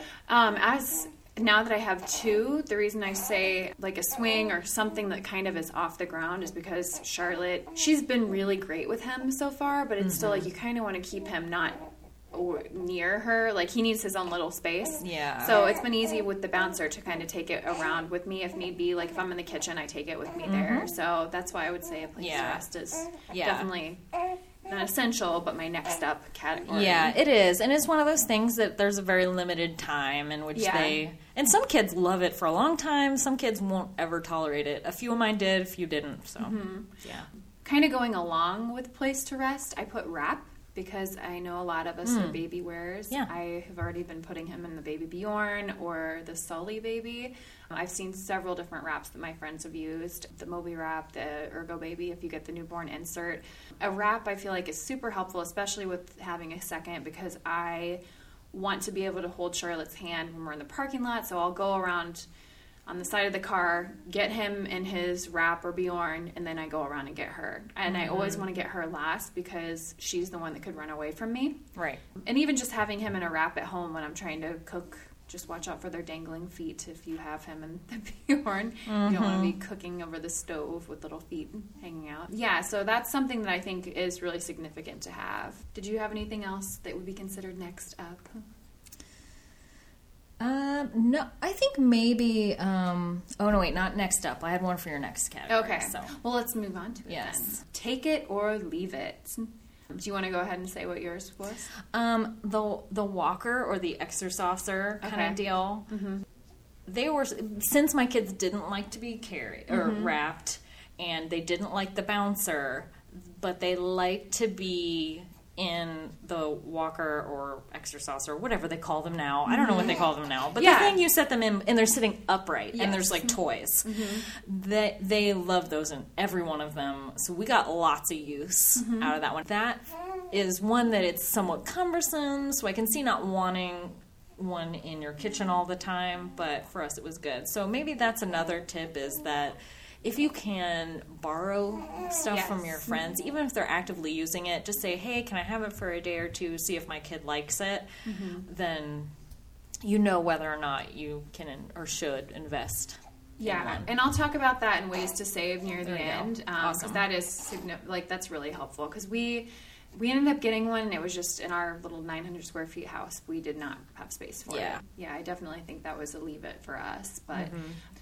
Um, as now that I have two, the reason I say like a swing or something that kind of is off the ground is because Charlotte, she's been really great with him so far, but it's still like Mm-hmm. you kind of want to keep him not near her. Like he needs his own little space. Yeah. So it's been easy with the bouncer to kind of take it around with me if need be. Like if I'm in the kitchen, I take it with me there. So that's why I would say a place Mm-hmm. Yeah. to rest is Yeah. definitely not essential, but my next up category. Yeah, it is, and it's one of those things that there's a very limited time in which Yeah. they. And some kids love it for a long time. Some kids won't ever tolerate it. A few of mine did, a few didn't. So, mm-hmm. yeah, kind of going along with place to rest, I put wrap because I know a lot of us are baby wearers. Hmm. Yeah. I have already been putting him in the baby Bjorn or the Solly Baby. I've seen several different wraps that my friends have used. The Moby wrap, the Ergo baby, if you get the newborn insert. A wrap I feel like is super helpful, especially with having a second because I want to be able to hold Charlotte's hand when we're in the parking lot. So I'll go around on the side of the car, get him in his wrap or Bjorn, and then I go around and get her. And I always mm-hmm. want to get her last because she's the one that could run away from me. right. And even just having him in a wrap at home when I'm trying to cook just watch out for their dangling feet if you have him in the Bjorn. You don't want to be mm-hmm. cooking over the stove with little feet hanging out. Yeah, so that's something that I think is really significant to have. Did you have anything else that would be considered next up? Um, no, I think maybe. Um, oh no, wait, not next up. I had one for your next category. Okay, so well, let's move on to it Yes. then. Take it or leave it. Do you want to go ahead and say what yours was? um, the the walker or the exerciser kind Okay. of deal. They were since my kids didn't like to be carried or wrapped, and they didn't like the bouncer, but they liked to be in the walker or exerciser, or whatever they call them now. I don't know what they mm-hmm. call them now, but Yeah. the thing you set them in, and they're sitting upright, Yes. and there's like toys. Mm-hmm. They they love those in every one of them. So we got lots of use mm-hmm. out of that one. That is one that it's somewhat cumbersome, so I can see not wanting one in your kitchen all the time, but for us it was good. So maybe that's another tip is that if you can borrow stuff from your friends, even if they're actively using it, just say, "Hey, can I have it for a day or two? See if my kid likes it." Then you know whether or not you can or should invest. Yeah, and I'll talk about that and ways to save near the There you go. end because Awesome. that is like that's really helpful because we we ended up getting one and it was just in our little 900 square feet house we did not have space for Yeah. it. Yeah, I definitely think that was a leave it for us, but. Mm-hmm.